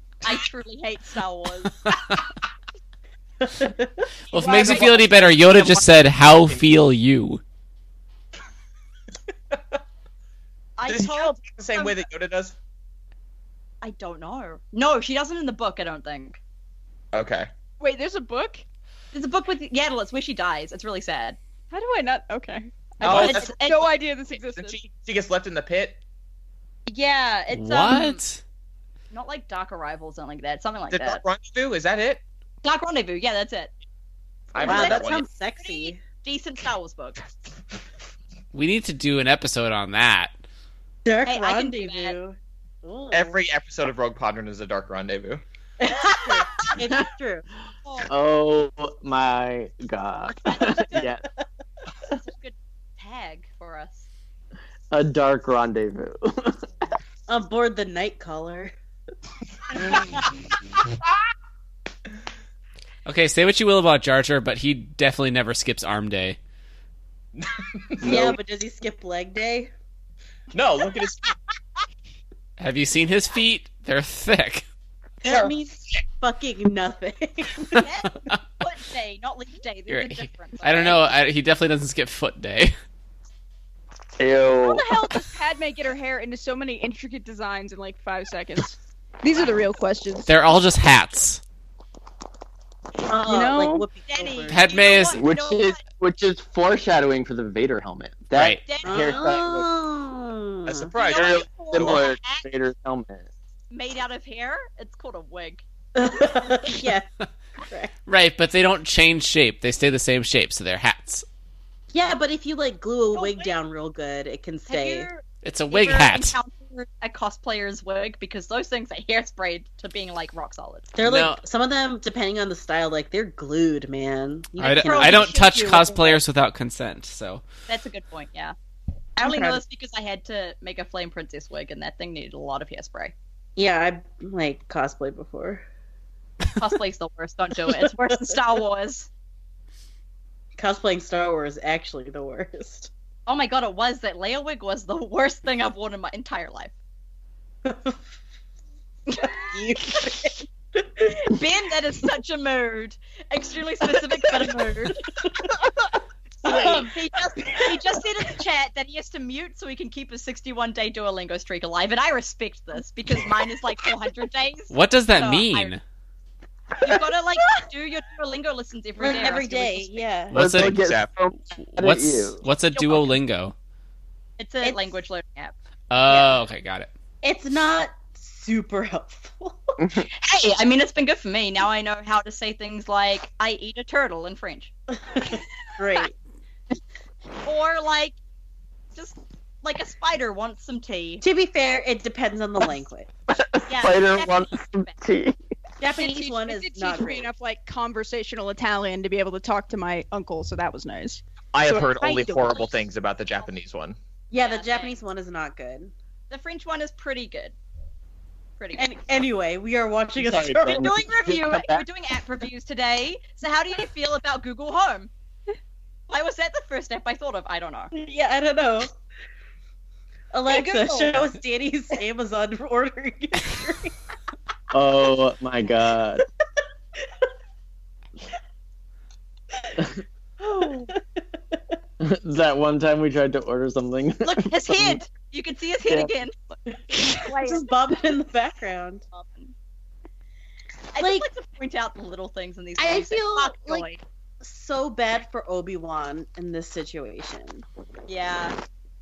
I truly hate Star Wars. Well, if it makes you feel any better, Yoda just said, How feel you? I Does told the same way that Yoda does. I don't know. No, she doesn't in the book. I don't think. Okay. Wait, there's a book? There's a book with Yaddle. It's where she dies. It's really sad. How do I not? Okay. Oh, I that's- had no idea this existed. She gets left in the pit. Yeah, it's um, What? not like Dark Arrival, something like that. Something like Did that. Dark Rendezvous? Is that it? Dark Rendezvous. Yeah, that's it. I Wow, remember that that one. sounds sexy. Decent Star Wars book. We need to do an episode on that. Dark Hey, I can do that. rendezvous. Ooh, Every episode of Rogue Padron is a Dark Rendezvous. it's true. Oh my god. yeah, That's a good tag for us. a dark rendezvous. On board the night caller. Okay, say what you will about Jar Jar, but he definitely never skips arm day. Yeah, but does he skip leg day? No, look at his. Have you seen his feet? They're thick. That means fucking nothing. Foot day, not leaf day. There's You're- a difference. I don't know. I, he definitely doesn't skip foot day. How Ew. the hell does Padme get her hair into so many intricate designs in like five seconds? These are the real questions. They're all just hats. Oh, you know, Padme is which is which is foreshadowing for the Vader helmet. That Right. Oh. haircut Uh-huh. A looks surprise. very similar to Vader's helmet. Made out of hair? It's called a wig. yeah. right, but they don't change shape. They stay the same shape, so they're hats. Yeah, but if you like glue a wig down real good, it can stay. It's a wig hat. Encounter a cosplayer's wig because those things are hairsprayed to being like rock solid. They're like some of them, depending on the style, like they're glued, man. You I d- can't- I don't touch cosplayers without consent, so That's a good point. Yeah. I only Okay. know this because I had to make a flame princess wig, and that thing needed a lot of hairspray. Yeah, I've like cosplayed before. Cosplay's the worst. Don't do it. It's worse than Star Wars. Cosplaying Star Wars is actually the worst. Oh my god, it was that Leia wig was the worst thing I've worn in my entire life. Ben, that is such a mood. Extremely specific, but a mood. Um, he, just, he just said in the chat that he has to mute so he can keep his 61 day Duolingo streak alive, and I respect this because mine is like 400 days. what does that So I- mean? You've got to like do your Duolingo listens every Learn day. every day, yeah. What's Let's a look at Zap. some- what's what's a Duolingo? It's a language learning app. Oh, okay, got it. It's not super helpful. Hey, I mean, it's been good for me. Now I know how to say things like "I eat a turtle" in French, Great. or like just like a spider wants some tea. to be fair, it depends on the language. Yeah, Spider wants some tea. Japanese It did- one it is did teach not me great. enough like conversational Italian to be able to talk to my uncle, so that was nice. I have So heard I only don't- horrible things about the Japanese one. Yeah, the Japanese one is not good. The French one is pretty good. Pretty good. And anyway, we are watching a Sorry, Star we're Wars- doing review. We're doing app reviews today. So how do you feel about Google Home? Why was that the first app I thought of? I don't know. Yeah, I don't know. Alexa, Google. show us Danny's Amazon ordering. Oh my god. that one time we tried to order something. Look, his head. You can see his head Yeah. again. Just bobbing in the background. I just like to point out the little things in these. I games that feel fuck like- So bad for Obi Wan in this situation. Joy. yeah.